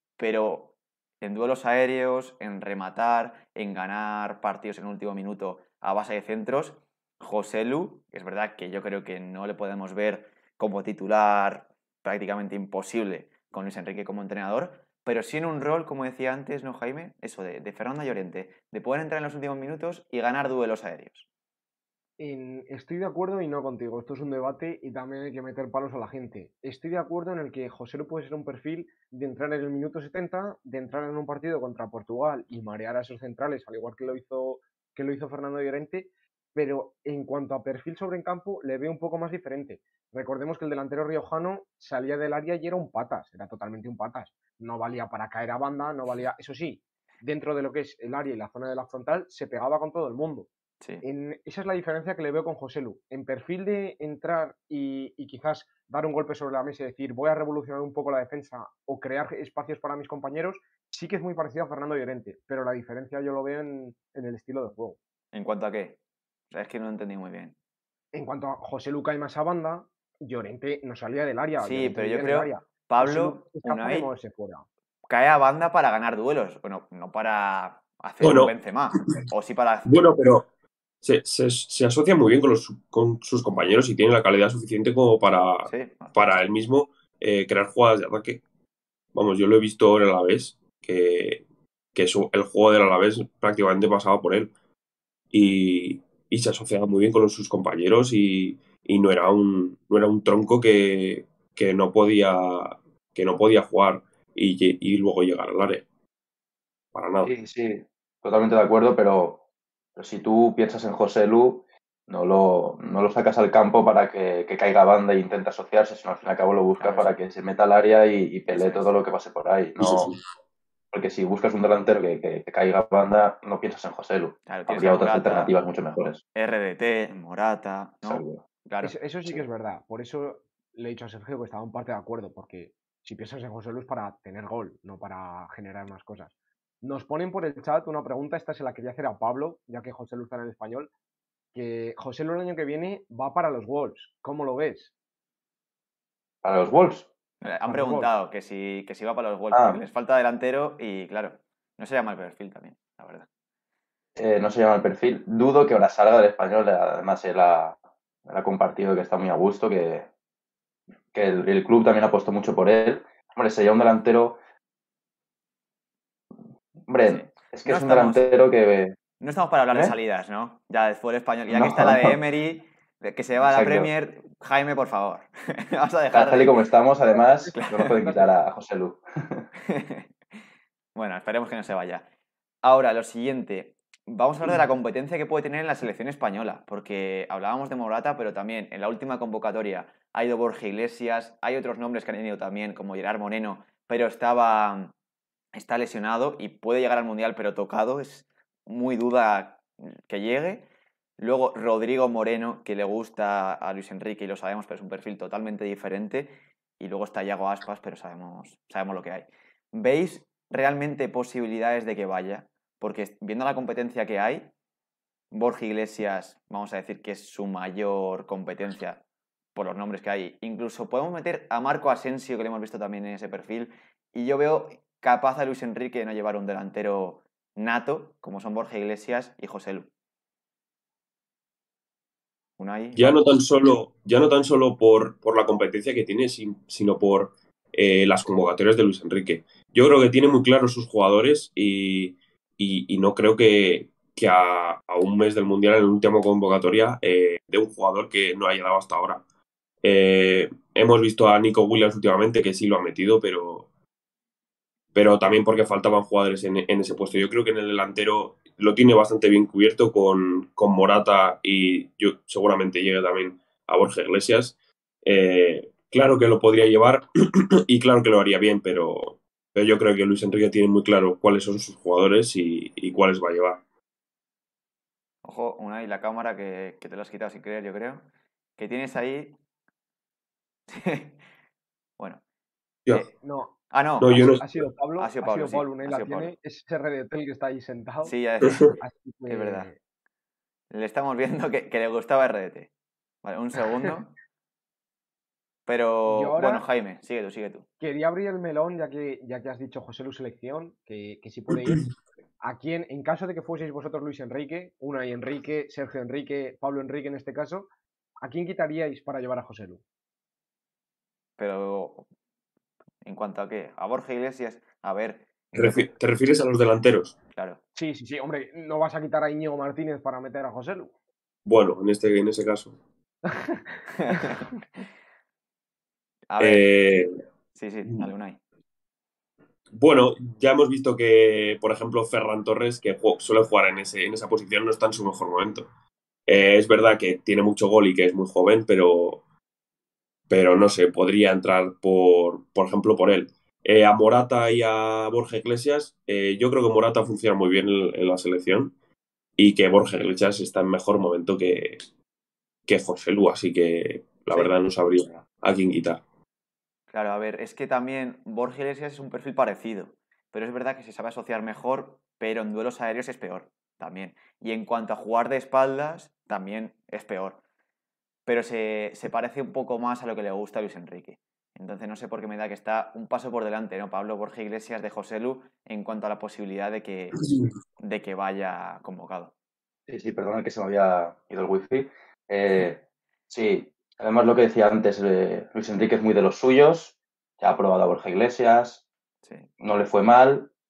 pero en duelos aéreos, en rematar, en ganar partidos en último minuto a base de centros, José Lu, es verdad que yo creo que no le podemos ver como titular prácticamente imposible con Luis Enrique como entrenador, pero sí en un rol, como decía antes, ¿no, Jaime? Eso de, de Fernando Llorente, de poder entrar en los últimos minutos y ganar duelos aéreos. Estoy de acuerdo y no contigo. Esto es un debate y también hay que meter palos a la gente. Estoy de acuerdo en el que José Lu puede ser un perfil de entrar en el minuto 70, de entrar en un partido contra Portugal y marear a esos centrales, al igual que lo hizo, que lo hizo Fernando Llorente, pero en cuanto a perfil sobre en campo le veo un poco más diferente. Recordemos que el delantero riojano salía del área y era un patas, era totalmente un patas. No valía para caer a banda, no valía, eso sí, dentro de lo que es el área y la zona de la frontal se pegaba con todo el mundo. Esa es la diferencia que le veo con José Lu. En perfil de entrar y, quizás dar un golpe sobre la mesa y decir voy a revolucionar un poco la defensa o crear espacios para mis compañeros, sí que es muy parecido a Fernando Llorente, pero la diferencia yo lo veo en el estilo de juego. ¿En cuanto a qué? es que no entendí muy bien. En cuanto a José Luca y más a banda, Llorente no salía del área. Sí, pero yo creo, Pablo, cae a banda para ganar duelos, bueno, no para hacer un Benzema, o sí para... Bueno, pero se, asocia muy bien con, los, con sus compañeros y tiene la calidad suficiente como para, para él mismo eh, crear jugadas de ataque. Vamos, yo lo he visto en el Alavés, que, que el juego del Alavés prácticamente pasaba por él. Y, y se asociaba muy bien con sus compañeros y, no, era un, no era un tronco que, que no podía, que no podía jugar y, y luego llegar al área. Para nada. Sí, sí, totalmente de acuerdo, pero, si tú piensas en José Lu, no lo, no lo sacas al campo para que, caiga banda e intente asociarse, sino al fin y al cabo lo buscas para que se meta al área y, pelee todo lo que pase por ahí. No, porque si buscas un delantero que, caiga banda, no piensas en José Lu. Habría otras alternativas mucho mejores. RDT, Morata, ¿no? Claro. Eso, sí, que es verdad. Por eso le he dicho a Sergio que estaba en parte de acuerdo, porque si piensas en José Lu es para tener gol, no para generar más cosas. Nos ponen por el chat una pregunta, esta se la quería hacer a Pablo, ya que José Lu está en el español, que José Lu el año que viene va para los Wolves. ¿Cómo lo ves? ¿Para los Wolves? Eh, han preguntado que si, que si va para los Wolves, ah. les falta delantero y claro, no se llama el perfil también, la verdad. Eh, no se llama el perfil. Dudo que ahora salga del español, además él ha, compartido que está muy a gusto, que, que el, club también ha puesto mucho por él. Hombre, sería un delantero. Hombre, es que es un delantero que. No estamos para hablar de ¿Eh? salidas, ¿no? Ya después el español. Ya que está la de Emery, que se va a la Premier, Jaime, por favor. Vamos a dejar. Tal y como estamos, además, no nos pueden quitar a, José Lu. bueno, esperemos que no se vaya. Ahora, lo siguiente. Vamos a hablar de la competencia que puede tener en la selección española, porque hablábamos de Morata, pero también en la última convocatoria ha ido Borja Iglesias, hay otros nombres que han ido también, como Gerard Moreno, pero estaba está lesionado y puede llegar al Mundial, pero tocado, es muy duda que llegue. Luego Rodrigo Moreno, que le gusta a Luis Enrique y lo sabemos, pero es un perfil totalmente diferente. Y luego está Yago Aspas, pero sabemos, sabemos lo que hay. ¿Veis realmente posibilidades de que vaya? Porque viendo la competencia que hay, Borja Iglesias, vamos a decir que es su mayor competencia por los nombres que hay. Incluso podemos meter a Marco Asensio, que lo hemos visto también en ese perfil. Y yo veo capaz a Luis Enrique de no llevar un delantero nato, como son Borja Iglesias y José Lu. Ya no tan solo, ya no tan solo por, por la competencia que tiene, sino por eh, las convocatorias de Luis Enrique. Yo creo que tiene muy claros sus jugadores y, no creo que, a, un mes del Mundial, en la última convocatoria, eh, de un jugador que no haya dado hasta ahora. Eh, hemos visto a Nico Williams últimamente que sí lo ha metido, pero, pero también porque faltaban jugadores en, ese puesto. Yo creo que en el delantero lo tiene bastante bien cubierto con, con Morata y yo seguramente llegue también a Borja Iglesias. Eh, claro que lo podría llevar y claro que lo haría bien, pero, pero, yo creo que Luis Enrique tiene muy claro cuáles son sus jugadores y, cuáles va a llevar. Ojo, una y la cámara que, te lo has quitado sin creer, yo creo. Que tienes ahí. bueno. Eh, no, Ah, no, ha, sido Pablo. Ha sido Pablo, Pablo la tiene. Es ese RDT que está ahí sentado. Sí, ya es, es verdad. Le estamos viendo que, le gustaba RDT. Vale, un segundo. Pero bueno, Jaime, sigue tú, sigue tú. Quería abrir el melón, ya que, ya que has dicho José Luis Selección, que, que si puede ir. ¿A quién, en caso de que fueseis vosotros Luis Enrique, una y Enrique, Sergio Enrique, Pablo Enrique en este caso, ¿a quién quitaríais para llevar a José Lu? Pero ¿En cuanto a qué? A Borja Iglesias, a ver. ¿Te, refieres a los delanteros? Claro. Sí, sí, sí. Hombre, no vas a quitar a Íñigo Martínez para meter a José Lu. Bueno, en, este, en ese caso. a ver. Eh, sí, sí, dale hay. Bueno, ya hemos visto que, por ejemplo, Ferran Torres, que suele jugar en, ese, en esa posición, no está en su mejor momento. Eh, es verdad que tiene mucho gol y que es muy joven, pero pero no sé, podría entrar por, por ejemplo, por él. Eh, a Morata y a Borja Iglesias, eh, yo creo que Morata funciona muy bien en, la selección y que Borja Iglesias está en mejor momento que, que José Lu, así que la verdad no sabría a quién quitar. Claro, a ver, es que también Borja Iglesias es un perfil parecido, pero es verdad que se sabe asociar mejor, pero en duelos aéreos es peor también. Y en cuanto a jugar de espaldas, también es peor pero se, parece un poco más a lo que le gusta a Luis Enrique. Entonces no sé por qué me da que está un paso por delante, ¿no? Pablo Borja Iglesias de José Lu en cuanto a la posibilidad de que, de que vaya convocado. Sí, sí, perdona que se me había ido el wifi. Eh, sí, además lo que decía antes, eh, Luis Enrique es muy de los suyos, ya ha probado a Borja Iglesias, no le fue mal,